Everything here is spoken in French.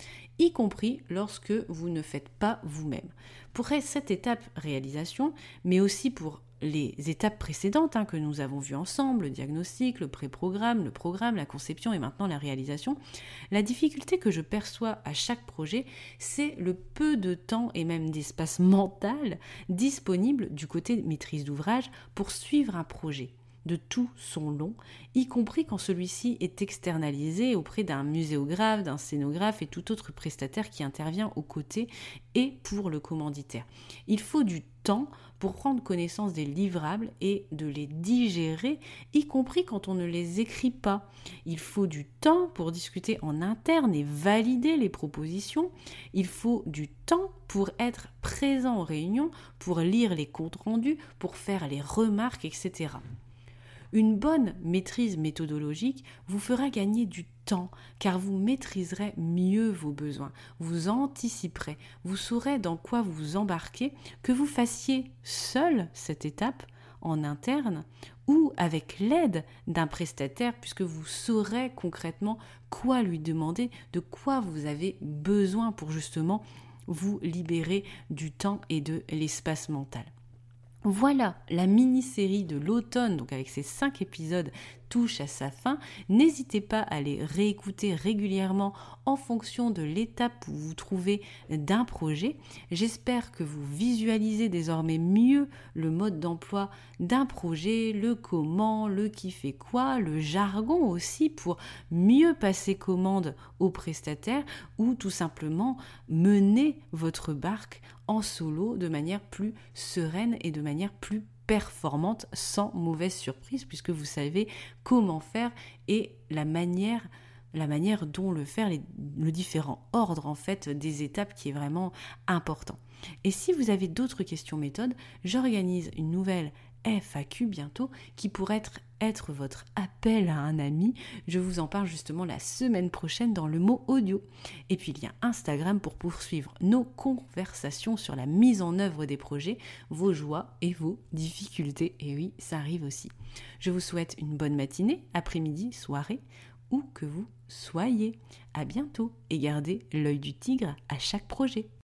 y compris lorsque vous ne faites pas vous-même. Pour cette étape réalisation, mais aussi pour les étapes précédentes hein, que nous avons vues ensemble, le diagnostic, le pré-programme, le programme, la conception et maintenant la réalisation, la difficulté que je perçois à chaque projet, c'est le peu de temps et même d'espace mental disponible du côté maîtrise d'ouvrage pour suivre un projet de tout son long, y compris quand celui-ci est externalisé auprès d'un muséographe, d'un scénographe et tout autre prestataire qui intervient aux côtés et pour le commanditaire. Il faut du temps pour prendre connaissance des livrables et de les digérer, y compris quand on ne les écrit pas. Il faut du temps pour discuter en interne et valider les propositions. Il faut du temps pour être présent aux réunions, pour lire les comptes rendus, pour faire les remarques, etc. Une bonne maîtrise méthodologique vous fera gagner du temps car vous maîtriserez mieux vos besoins, vous anticiperez, vous saurez dans quoi vous embarquez, que vous fassiez seul cette étape en interne ou avec l'aide d'un prestataire puisque vous saurez concrètement quoi lui demander, de quoi vous avez besoin pour justement vous libérer du temps et de l'espace mental. Voilà, la mini-série de l'automne, donc avec ces cinq épisodes, touche à sa fin. N'hésitez pas à les réécouter régulièrement en fonction de l'étape où vous trouvez d'un projet. J'espère que vous visualisez désormais mieux le mode d'emploi d'un projet, le comment, le qui fait quoi, le jargon aussi pour mieux passer commande aux prestataires ou tout simplement mener votre barque en solo de manière plus sereine et de manière plus performante sans mauvaise surprise puisque vous savez comment faire et la manière la manière dont le faire, les, le différent ordre en fait des étapes qui est vraiment important. Et si vous avez d'autres questions méthodes, j'organise une nouvelle FAQ bientôt qui pourrait être, être votre appel à un ami. Je vous en parle justement la semaine prochaine dans le mot audio. Et puis il y a Instagram pour poursuivre nos conversations sur la mise en œuvre des projets, vos joies et vos difficultés. Et oui, ça arrive aussi. Je vous souhaite une bonne matinée, après-midi, soirée, où que vous soyez. À bientôt et gardez l'œil du tigre à chaque projet.